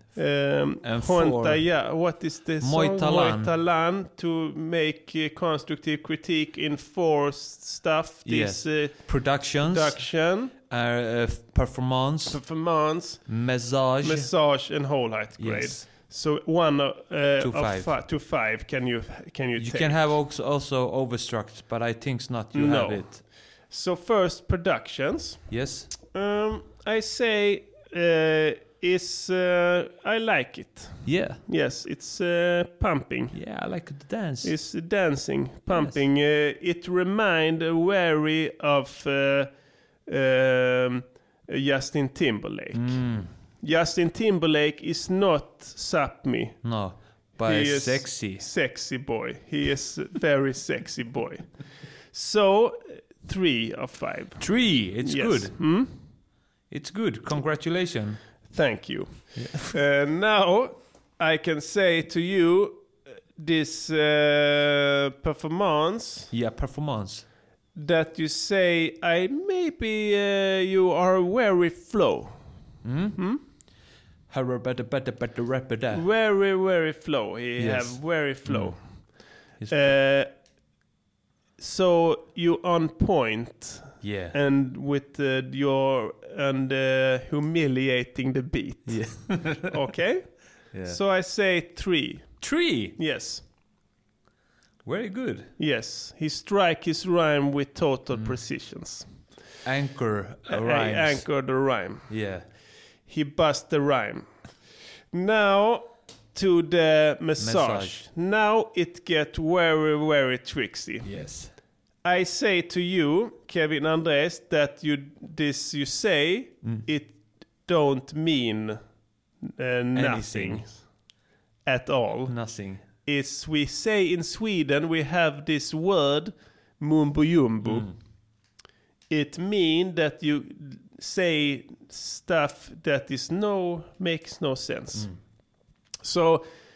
Mm. And Honta for- Ja- what is the song? Moitalan. Moitalan to make uh, constructive critique in four s- stuff. This Yes. uh, Productions. production, Our, uh, f- performance. performance, massage. massage, and whole height grade. Yes. So one uh, To of five. fi- to five. Can you can you You take? can have also, also overstruct, but I think not you No. have it. So first productions. Yes. Um, I say uh, is uh, I like it. Yeah. Yes, it's uh, pumping. Yeah, I like to dance. It's dancing, pumping. Uh, it remind uh, very of uh, um, Justin Timberlake. Mm. Justin Timberlake is not Sapmi. no. But He it's is sexy. Sexy boy. He is a very sexy boy. So three of five. Three. It's Yes. Hmm? good. It's good. Congratulations. Thank you. Uh, now I can say to you uh, this uh, performance Yeah, performance. that you say I maybe uh, you are very flow, Hurra, better, better, better, rapper, there. very very flow. You Yes. have very flow. It's- Uh, so you on point yeah. and with uh, your and uh, humiliating the beat. okay. So I say three. Three. Yes. Very good. Yes, he strike his rhyme with total precisions. Anchor uh, I Mm. rhymes. anchor the rhyme. Yeah. He bust the rhyme. Now to the massage. Massage. Now it get very very tricksy. Yes. I say to you, Kevin Andres, that you this you say it don't mean uh, nothing Anything. Mm. at all. Nothing. is we say in Sweden we have this word mumbo jumbo. It means that you say stuff that is no makes no sense. So